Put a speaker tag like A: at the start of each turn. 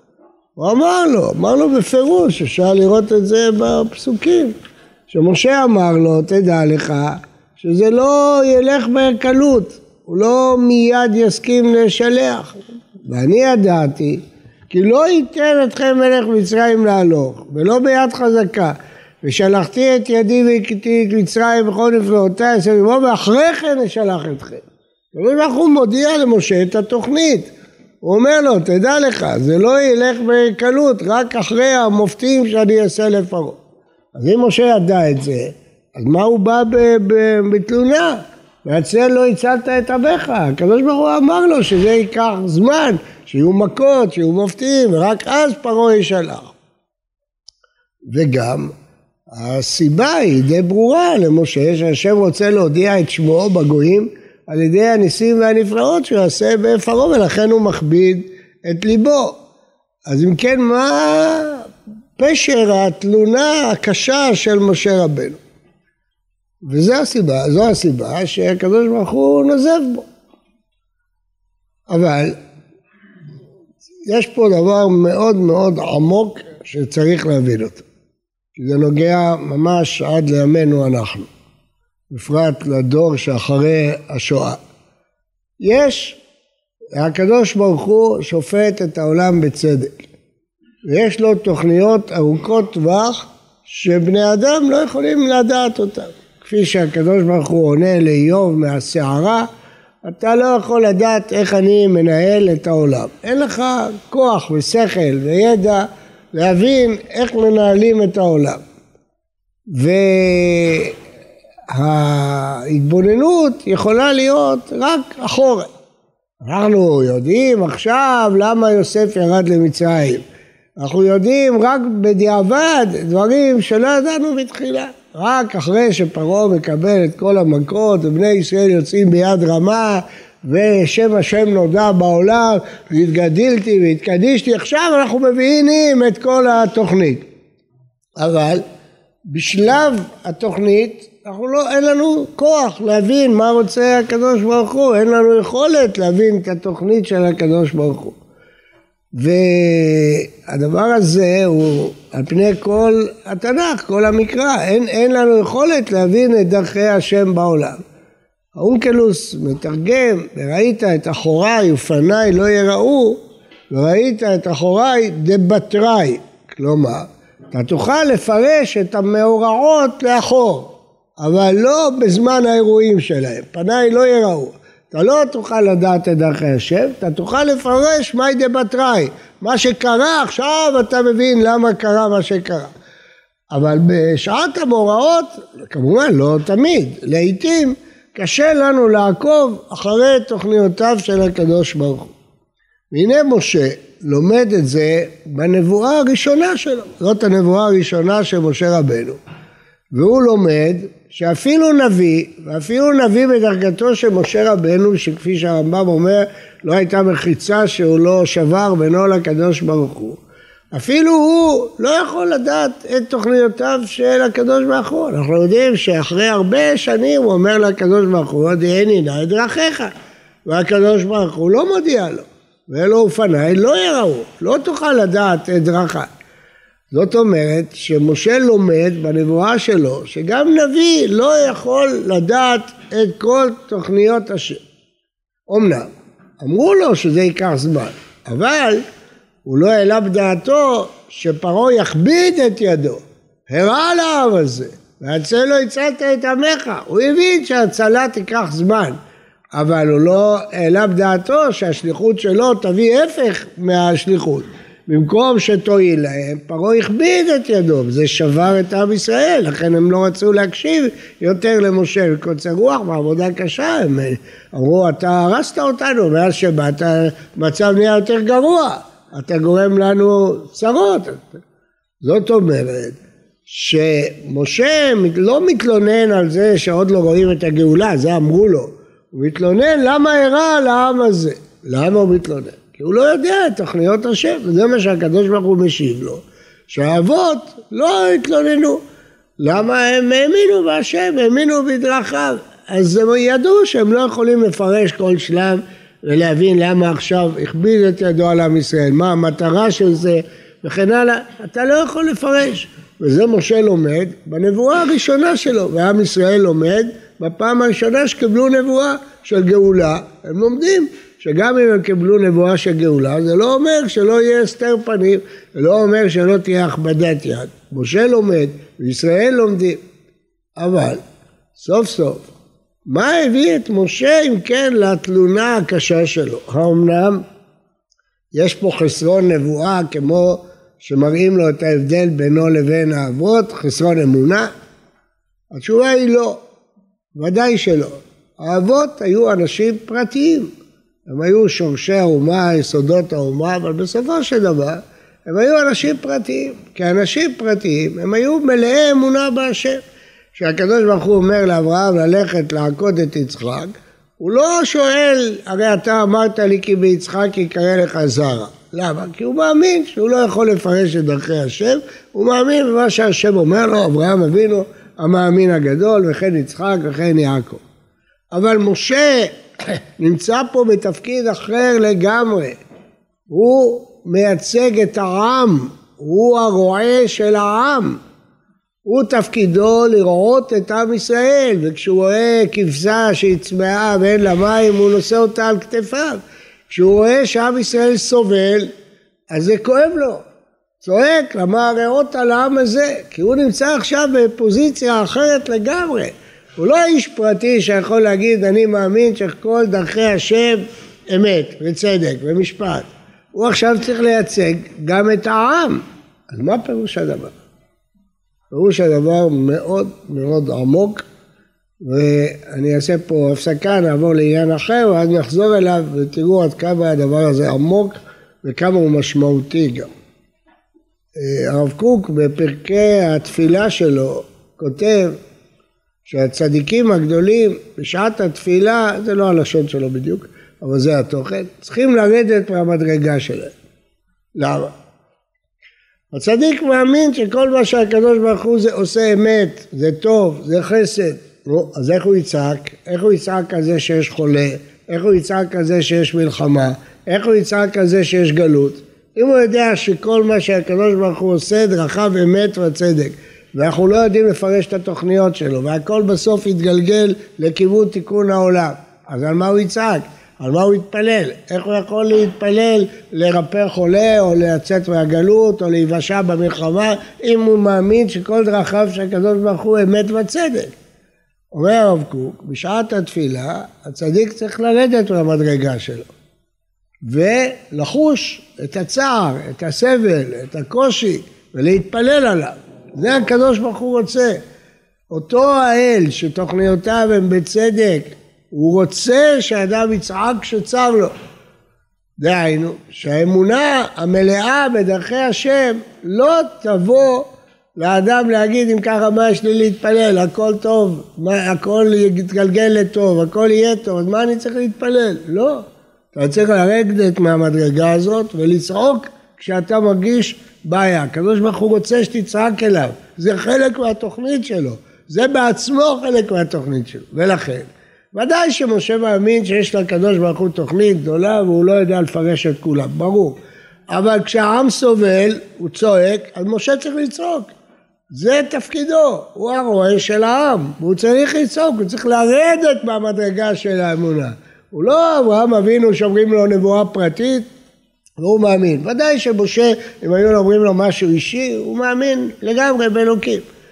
A: הוא אמר לו, אמר לו בפירוש, אפשר לראות את זה בפסוקים. שמשה אמר לו, תדע לך, שזה לא ילך בקלות, הוא לא מיד יסכים לשלח. ואני ידעתי, כי לא ייתן אתכם מלך מצרים להלוך, ולא ביד חזקה. ושלחתי את ידי והכיתי את מצרים וכל נפלאותיי, ואחרי כן אשלח אתכם. הקדוש ברוך הוא מודיע למשה את התוכנית. הוא אומר לו, תדע לך, זה לא ילך בקלות, רק אחרי המופתים שאני אעשה לפרעה. אז אם משה ידע את זה, אז מה הוא בא בתלונה? והצל לא הצלת את אביך, הקדוש ברוך הוא אמר לו שזה ייקח זמן, שיהיו מכות, שיהיו מופתים, ורק אז פרעה ישלח. וגם הסיבה היא די ברורה למשה, שהשם רוצה להודיע את שמו בגויים על ידי הניסים והנפלאות שהוא יעשה בפרעה, ולכן הוא מכביד את ליבו. אז אם כן, מה פשר התלונה הקשה של משה רבנו. וזו הסיבה, זו הסיבה שהקדוש ברוך הוא נוזף בו. אבל יש פה דבר מאוד מאוד עמוק שצריך להבין אותו. כי זה נוגע ממש עד לימינו אנחנו, בפרט לדור שאחרי השואה. יש, הקדוש ברוך הוא שופט את העולם בצדק. ויש לו תוכניות ארוכות טווח שבני אדם לא יכולים לדעת אותן. כפי שהקדוש ברוך הוא עונה לאיוב מהסערה, אתה לא יכול לדעת איך אני מנהל את העולם. אין לך כוח ושכל וידע להבין איך מנהלים את העולם. וההתבוננות יכולה להיות רק אחורה. אנחנו יודעים עכשיו למה יוסף ירד למצרים. אנחנו יודעים רק בדיעבד דברים שלא ידענו בתחילה. רק אחרי שפרעה מקבל את כל המכות ובני ישראל יוצאים ביד רמה ושם השם נודע בעולם, והתגדלתי והתקדישתי, עכשיו אנחנו מבינים את כל התוכנית. אבל בשלב התוכנית אנחנו לא, אין לנו כוח להבין מה רוצה הקדוש ברוך הוא, אין לנו יכולת להבין את התוכנית של הקדוש ברוך הוא. והדבר הזה הוא על פני כל התנ"ך, כל המקרא, אין, אין לנו יכולת להבין את דרכי השם בעולם. האונקלוס מתרגם, וראית את אחוריי ופניי לא יראו, וראית את אחוריי דבתראי, כלומר, אתה תוכל לפרש את המאורעות לאחור, אבל לא בזמן האירועים שלהם, פניי לא יראו. אתה לא תוכל לדעת את דרכי השם, אתה תוכל לפרש מאי דבתראי, מה שקרה עכשיו אתה מבין למה קרה מה שקרה. אבל בשעת המאורעות, כמובן לא תמיד, לעיתים קשה לנו לעקוב אחרי תוכניותיו של הקדוש ברוך הוא. והנה משה לומד את זה בנבואה הראשונה שלו, זאת הנבואה הראשונה של משה רבנו. והוא לומד שאפילו נביא, ואפילו נביא בדרגתו של משה רבנו, שכפי שהרמב"ם אומר, לא הייתה מחיצה שהוא לא שבר בינו לקדוש ברוך הוא, אפילו הוא לא יכול לדעת את תוכניותיו של הקדוש ברוך הוא. אנחנו יודעים שאחרי הרבה שנים הוא אומר לקדוש ברוך הוא, הודיעני נא את דרכיך. והקדוש ברוך הוא לא מודיע לו, ואלו אופניי לא יראו, לא תוכל לדעת את דרכיי. זאת אומרת שמשה לומד בנבואה שלו שגם נביא לא יכול לדעת את כל תוכניות השם. אמנם, אמרו לו שזה ייקח זמן, אבל הוא לא העלה בדעתו שפרעה יכביד את ידו, הראה לעם הזה, והצל לא הצלת את עמך, הוא הבין שההצלה תיקח זמן, אבל הוא לא העלה בדעתו שהשליחות שלו תביא הפך מהשליחות. במקום שתועיל להם, פרעה הכביד את ידו, וזה שבר את עם ישראל, לכן הם לא רצו להקשיב יותר למשה בקוצר רוח בעבודה קשה, הם אמרו אתה הרסת אותנו, מאז שבאת המצב נהיה יותר גרוע, אתה גורם לנו צרות. זאת אומרת שמשה לא מתלונן על זה שעוד לא רואים את הגאולה, זה אמרו לו, הוא מתלונן למה אירע על העם הזה, למה הוא מתלונן? כי הוא לא יודע את תוכניות השם, וזה מה שהקדוש ברוך הוא משיב לו, שהאבות לא התלוננו. למה הם האמינו בהשם, האמינו בדרכיו, אז הם ידעו שהם לא יכולים לפרש כל שלב ולהבין למה עכשיו הכביד את ידו על עם ישראל, מה המטרה של זה וכן הלאה, אתה לא יכול לפרש. וזה משה לומד בנבואה הראשונה שלו, ועם ישראל לומד בפעם הראשונה שקיבלו נבואה של גאולה, הם לומדים שגם אם הם קיבלו נבואה של גאולה, זה לא אומר שלא יהיה הסתר פנים, זה לא אומר שלא תהיה הכבדת יד. משה לומד, וישראל לומדים. אבל, סוף סוף, מה הביא את משה אם כן לתלונה הקשה שלו? האמנם יש פה חסרון נבואה כמו שמראים לו את ההבדל בינו לבין האבות, חסרון אמונה? התשובה היא לא, ודאי שלא. האבות היו אנשים פרטיים, הם היו שורשי האומה, יסודות האומה, אבל בסופו של דבר הם היו אנשים פרטיים. כאנשים פרטיים הם היו מלאי אמונה בהשם. כשהקדוש ברוך הוא אומר לאברהם ללכת לעקוד את יצחק, הוא לא שואל, הרי אתה אמרת לי כי ביצחק יקרא לך זרע. למה? כי הוא מאמין שהוא לא יכול לפרש את דרכי השם, הוא מאמין במה שהשם אומר לו, אברהם אבינו המאמין הגדול, וכן יצחק וכן יעקב. אבל משה נמצא פה בתפקיד אחר לגמרי. הוא מייצג את העם, הוא הרועה של העם. הוא תפקידו לראות את עם ישראל, וכשהוא רואה כבשה שהיא צמאה ואין לה מים, הוא נושא אותה על כתפיו. כשהוא רואה שעם ישראל סובל, אז זה כואב לו. צועק, למה הריאות על העם הזה? כי הוא נמצא עכשיו בפוזיציה אחרת לגמרי. הוא לא איש פרטי שיכול להגיד אני מאמין שכל דרכי השם אמת וצדק ומשפט. הוא עכשיו צריך לייצג גם את העם. אז מה פירוש הדבר? פירוש הדבר מאוד מאוד עמוק ואני אעשה פה הפסקה, נעבור לעניין אחר ואז נחזור אליו ותראו עד כמה הדבר הזה עמוק וכמה הוא משמעותי גם. אה, הרב קוק בפרקי התפילה שלו כותב שהצדיקים הגדולים בשעת התפילה, זה לא הלשון שלו בדיוק, אבל זה התוכן, צריכים לרדת מהמדרגה שלהם. למה? הצדיק מאמין שכל מה שהקדוש ברוך הוא זה עושה אמת, זה טוב, זה חסד. נו, אז איך הוא יצעק? איך הוא יצעק על זה שיש חולה? איך הוא יצעק על זה שיש מלחמה? איך הוא יצעק על זה שיש גלות? אם הוא יודע שכל מה שהקדוש ברוך הוא עושה דרכיו אמת וצדק ואנחנו לא יודעים לפרש את התוכניות שלו והכל בסוף יתגלגל לכיוון תיקון העולם אז על מה הוא יצעק? על מה הוא יתפלל? איך הוא יכול להתפלל לרפא חולה או לצאת מהגלות או להיוושע במלחמה אם הוא מאמין שכל דרכיו של הקדוש ברוך הוא אמת וצדק? אומר הרב קוק, בשעת התפילה הצדיק צריך לרדת מהמדרגה שלו ולחוש את הצער, את הסבל, את הקושי ולהתפלל עליו. זה הקדוש ברוך הוא רוצה. אותו האל שתוכניותיו הן בצדק, הוא רוצה שהאדם יצעק כשצר לו. דהיינו, שהאמונה המלאה בדרכי השם לא תבוא לאדם להגיד אם ככה מה יש לי להתפלל, הכל טוב, מה, הכל יתגלגל לטוב, הכל יהיה טוב, אז מה אני צריך להתפלל? לא. אתה צריך לרדת מהמדרגה הזאת ולצעוק כשאתה מרגיש בעיה. הקדוש ברוך הוא רוצה שתצעק אליו, זה חלק מהתוכנית שלו, זה בעצמו חלק מהתוכנית שלו, ולכן ודאי שמשה מאמין שיש לקדוש ברוך הוא תוכנית גדולה והוא לא יודע לפרש את כולם, ברור. אבל כשהעם סובל, הוא צועק, אז משה צריך לצעוק. זה תפקידו, הוא הרועה של העם, והוא צריך לצעוק, הוא צריך לרדת מהמדרגה של האמונה. הוא לא אברהם אבינו שאומרים לו נבואה פרטית והוא מאמין. ודאי שמשה, אם היו אומרים לו משהו אישי, הוא מאמין לגמרי באלוקים.